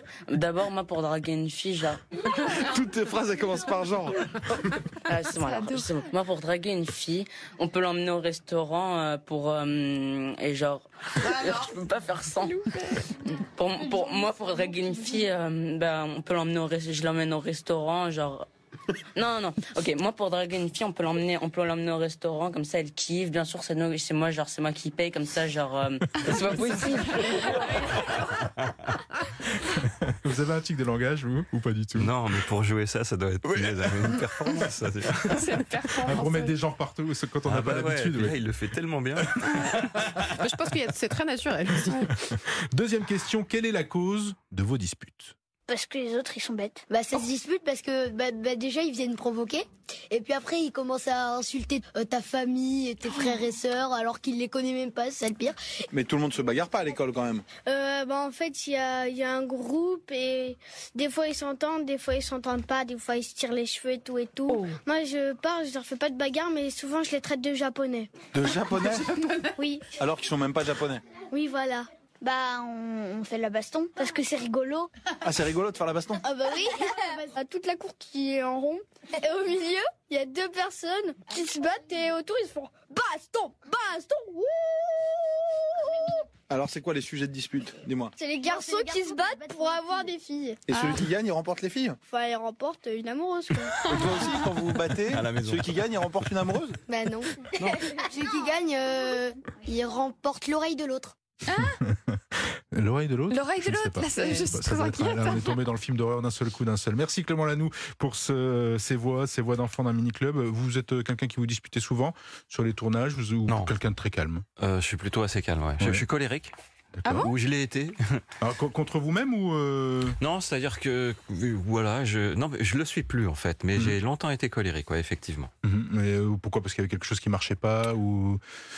D'abord, moi, pour draguer une fille, genre. Toutes tes phrases, elles commencent par genre. Ah, c'est bon, alors, c'est bon. Moi, pour draguer une fille, on peut l'emmener au restaurant euh, pour euh, et genre, je peux pas faire sans. Pour, pour moi, pour draguer une fille, euh, bah, on peut l'emmener au restaurant. Je l'emmène au restaurant, genre. Non, non, non. Ok, moi pour draguer une fille, on peut l'emmener, on peut l'emmener au restaurant, comme ça elle kiffe. Bien sûr, c'est nous- c'est moi, genre c'est moi qui paye, comme ça, genre euh, c'est pas possible. Vous avez un tic de langage, vous Ou pas du tout Non, mais pour jouer ça, ça doit être punaise, une performance. Ça, c'est- Ah, Pour mettre des genres partout c'est quand on n'a Ah pas bah ouais, l'habitude. puis ouais. Là, il le fait tellement bien. Mais je pense que c'est très naturel. Deuxième question, quelle est la cause de vos disputes parce que les autres, ils sont bêtes. Bah ça se dispute parce que bah, bah, déjà ils viennent provoquer et puis après ils commencent à insulter euh, ta famille et tes frères et sœurs alors qu'ils les connaissent même pas, c'est ça le pire. Mais tout le monde se bagarre pas à l'école quand même. Euh, bah, en fait, il y a, il y a un groupe et des fois ils s'entendent, des fois ils s'entendent pas, des fois ils se tirent les cheveux et tout et tout. Oh. Moi, je parle, je leur fais pas de bagarre, mais souvent je les traite de japonais. De japonais Hein Oui, Alors qu'ils sont même pas japonais. oui, voilà. Bah, on, on fait la baston parce que c'est rigolo. Ah, c'est rigolo de faire la baston. Ah bah oui. À toute la cour qui est en rond et au milieu, il y a deux personnes qui se battent et autour ils se font baston, baston. ouh Alors, c'est quoi les sujets de dispute Dis-moi. C'est les garçons les garçons qui se qui se battent battent pour pour les avoir filles. des filles. Et celui qui gagne, il remporte les filles. Enfin, ils remportent une amoureuse. Quoi. Et toi aussi, quand vous vous battez, À la maison. celui qui gagne, il remporte une amoureuse Bah non. Celui qui gagne, euh, il remporte l'oreille de l'autre. L'oreille de l'autre L'oreille Je de ne sais l'autre, pas. là, c'est- je suis Bah, ça très doit être- inquiète. là, on est tombé dans le film d'horreur d'un seul coup, d'un seul. Merci Clément Lanoux pour ce- ces voix, ces voix d'enfants d'un mini-club. Vous êtes euh, quelqu'un qui vous disputez souvent sur les tournages vous- ou Non. quelqu'un de très calme Euh, je suis plutôt assez calme, ouais. Je, Ouais. je suis colérique. Ah D'accord. Ou je l'ai été. Alors, co- contre vous-même ou... euh, Non, c'est-à-dire que, euh, voilà, je, non, mais je le suis plus, en fait, mais Mhm. j'ai longtemps été colérique, ouais, effectivement. mhm, mais, euh, pourquoi Parce qu'il y avait quelque chose qui marchait pas ou...